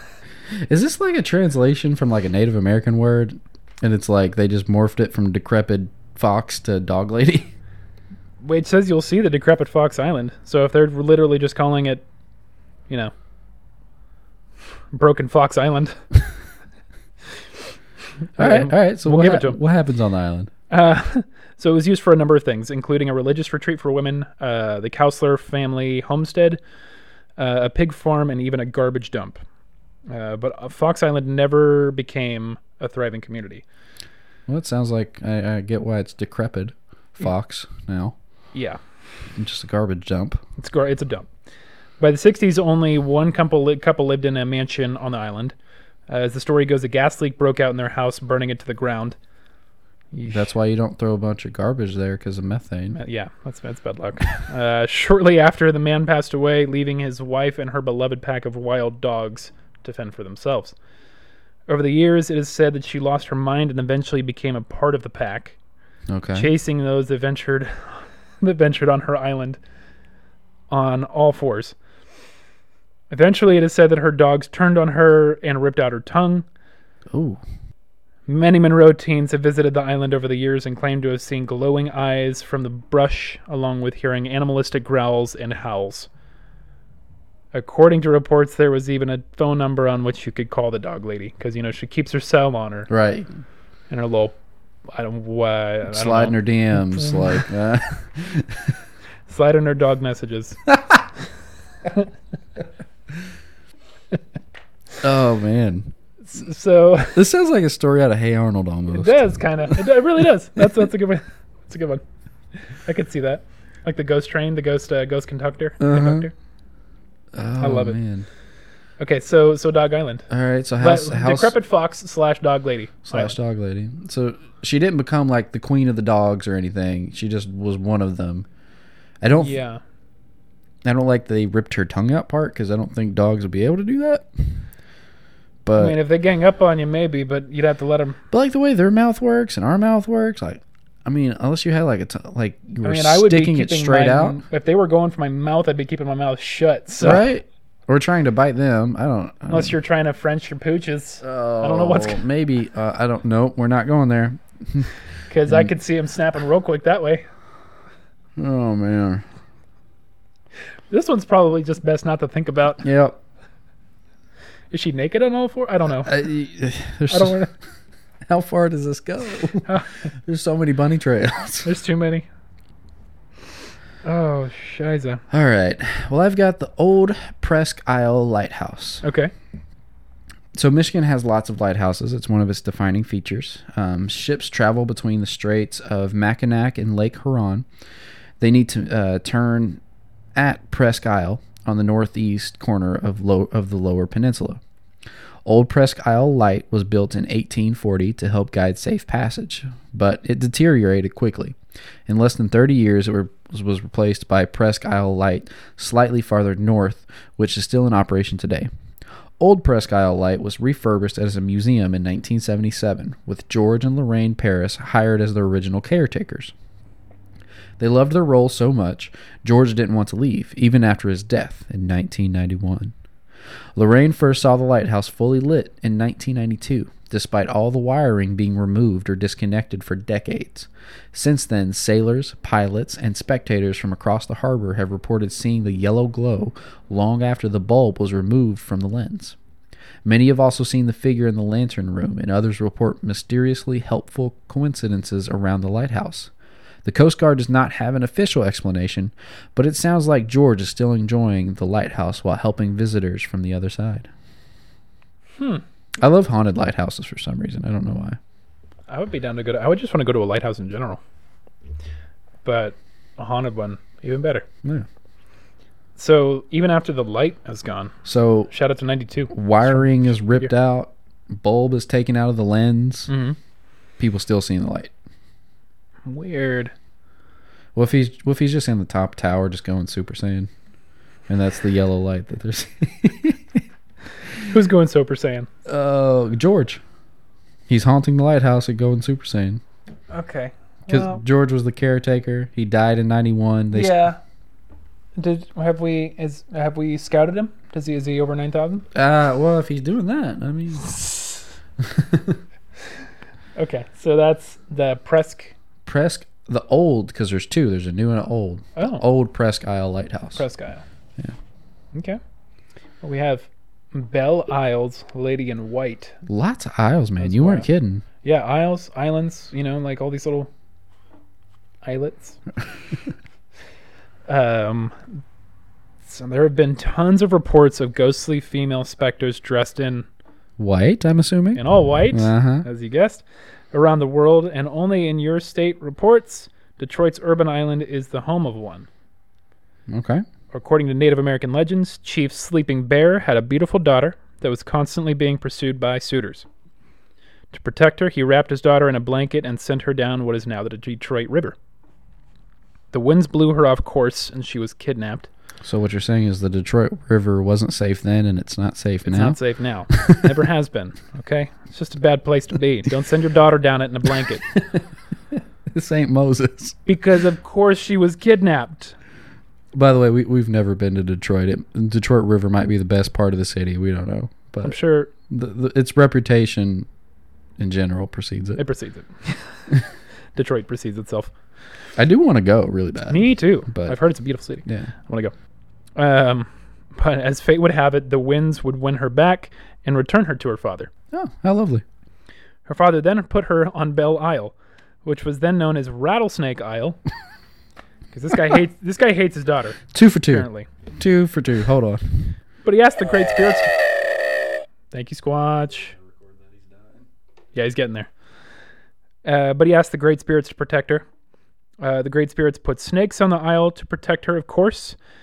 Is this like a translation from like a Native American word, and it's like they just morphed it from decrepit fox to dog lady? Wait, it says you'll see the decrepit Fox Island. So if they're literally just calling it, you know, Broken Fox Island. all right, all right. So We'll what give it hap- to 'em. What happens on the island? Uh, so it was used for a number of things, including a religious retreat for women, uh, the Kausler family homestead, uh, a pig farm, and even a garbage dump. Uh, but uh, Fox Island never became a thriving community. Well, it sounds like I, I get why it's decrepit fox now. Yeah, and just a garbage dump. it's gar- it's a dump. By the 60s, only one couple li- couple lived in a mansion on the island. Uh, as the story goes, a gas leak broke out in their house, burning it to the ground. Yeesh. That's why you don't throw a bunch of garbage there because of methane. Uh, yeah, that's that's bad luck. uh, shortly after, the man passed away, leaving his wife and her beloved pack of wild dogs to fend for themselves. Over the years, it is said that she lost her mind and eventually became a part of the pack, Okay. chasing those that ventured that ventured on her island on all fours. Eventually, it is said that her dogs turned on her and ripped out her tongue. Ooh. Many Monroe teens have visited the island over the years and claim to have seen glowing eyes from the brush, along with hearing animalistic growls and howls. According to reports, there was even a phone number on which you could call the dog lady because you know she keeps her cell on her Right. and her little. I don't why I don't Sliding know, her DMs like. Uh, sliding her dog messages. oh man, so this sounds like a story out of Hey Arnold almost. it does kind of. It, it really does. That's that's a good one. That's a good one. I could see that, like the ghost train, the ghost uh, ghost conductor. Uh-huh. conductor. Oh, love it. Man. Okay, so so Dog Island. All right. So But house, house decrepit fox slash dog lady slash dog lady. So she didn't become like the queen of the dogs or anything. She just was one of them. I don't. yeah I don't like they ripped her tongue out part because I don't think dogs would be able to do that. But i mean if they gang up on you maybe but you'd have to let them But like the way their mouth works and our mouth works, like I mean, unless you had like a t- like you i were mean i would be sticking keeping it straight my, out, if they were going for my mouth i'd be keeping my mouth shut so right? Or trying to bite them. I don't. I unless you're trying to french your pooches i don't know what's Oh, maybe. Uh, I don't. know. we're not going there. because i could see them snapping real quick that way Oh man. this one's probably just best not to think about Yep. is she naked on all four i don't know I, there's i don't wanna, how far does this go? there's so many bunny trails. there's too many oh shiza All right. Well, I've got the old Presque Isle Lighthouse. okay So Michigan has lots of lighthouses. It's one of its defining features. Um, ships travel between the Straits of Mackinac and Lake Huron. They need to uh, turn at Presque Isle on the northeast corner of low, of the Lower Peninsula. Old Presque Isle Light was built in 1840 to help guide safe passage, but it deteriorated quickly. In less than 30 years, it were- was replaced by Presque Isle Light, slightly farther north, which is still in operation today. Old Presque Isle Light was refurbished as a museum in 1977, with George and Lorraine Paris hired as their original caretakers. They loved their role so much, George didn't want to leave, even after his death in 1991. Lorraine first saw the lighthouse fully lit in 1992, despite all the wiring being removed or disconnected for decades. Since then, sailors, pilots, and spectators from across the harbor have reported seeing the yellow glow long after the bulb was removed from the lens. Many have also seen the figure in the lantern room, and others report mysteriously helpful coincidences around the lighthouse. The Coast Guard does not have an official explanation, but it sounds like George is still enjoying the lighthouse while helping visitors from the other side. Hmm. I love haunted lighthouses for some reason. I don't know why. I would be down to go. To, I would just want to go to a lighthouse in general, but a haunted one even better. Yeah. So even after the light has gone, So shout out to ninety two. wiring is ripped out, bulb is taken out of the lens. Mm-hmm. People still seeing the light. Weird. Well, if he's well, if he's just in the top tower, just going Super Saiyan, and that's the yellow light that they're seeing. Who's going Super Saiyan? uh, George, he's haunting the lighthouse and going Super Saiyan. Okay. Because George was the caretaker. He died in '91. They yeah. Did have we is have we scouted him? Does he is he over nine thousand? Uh, well, if he's doing that, I mean, Okay, so that's the Presque. Presque the old because there's two. There's a new and an old. Oh, Old Presque Isle Lighthouse. Presque Isle. Yeah. Okay. Well, we have Belle Isles, Lady in White. Lots of isles, man. That's you weren't wild. kidding. Yeah, isles, islands. You know, like all these little islets. um. So there have been tons of reports of ghostly female specters dressed in White, I'm assuming. in all white. Uh huh. as you guessed, around the world, and only in your state reports, Detroit's urban island is the home of one. Okay. According to Native American legends, Chief Sleeping Bear had a beautiful daughter that was constantly being pursued by suitors. To protect her, he wrapped his daughter in a blanket and sent her down what is now the Detroit River. The winds blew her off course and she was kidnapped. So what you're saying is the Detroit River wasn't safe then, and it's not safe It's now. not safe now. Never has been. Okay? It's just a bad place to be. Don't send your daughter down it in a blanket. this ain't Moses. because, of course, she was kidnapped. By the way, we we've never been to Detroit. It, Detroit River might be the best part of the city. We don't know, I'm but sure the, the, its reputation in general precedes it. It precedes it. Detroit precedes itself. I do want to go really bad. Me too. But- I've heard it's a beautiful city. Yeah. I want to go. Um, but as fate would have it, the winds would win her back and return her to her father. Oh, how lovely. Her father then put her on Belle Isle, which was then known as Rattlesnake Isle, because this guy hates this guy hates his daughter Two for two. apparently. Two for two. Hold on. But he asked the great spirits. to- Thank you, Squatch. Yeah, he's getting there. Uh, but he asked the great spirits to protect her. Uh, the great spirits put snakes on the isle to protect her, of course,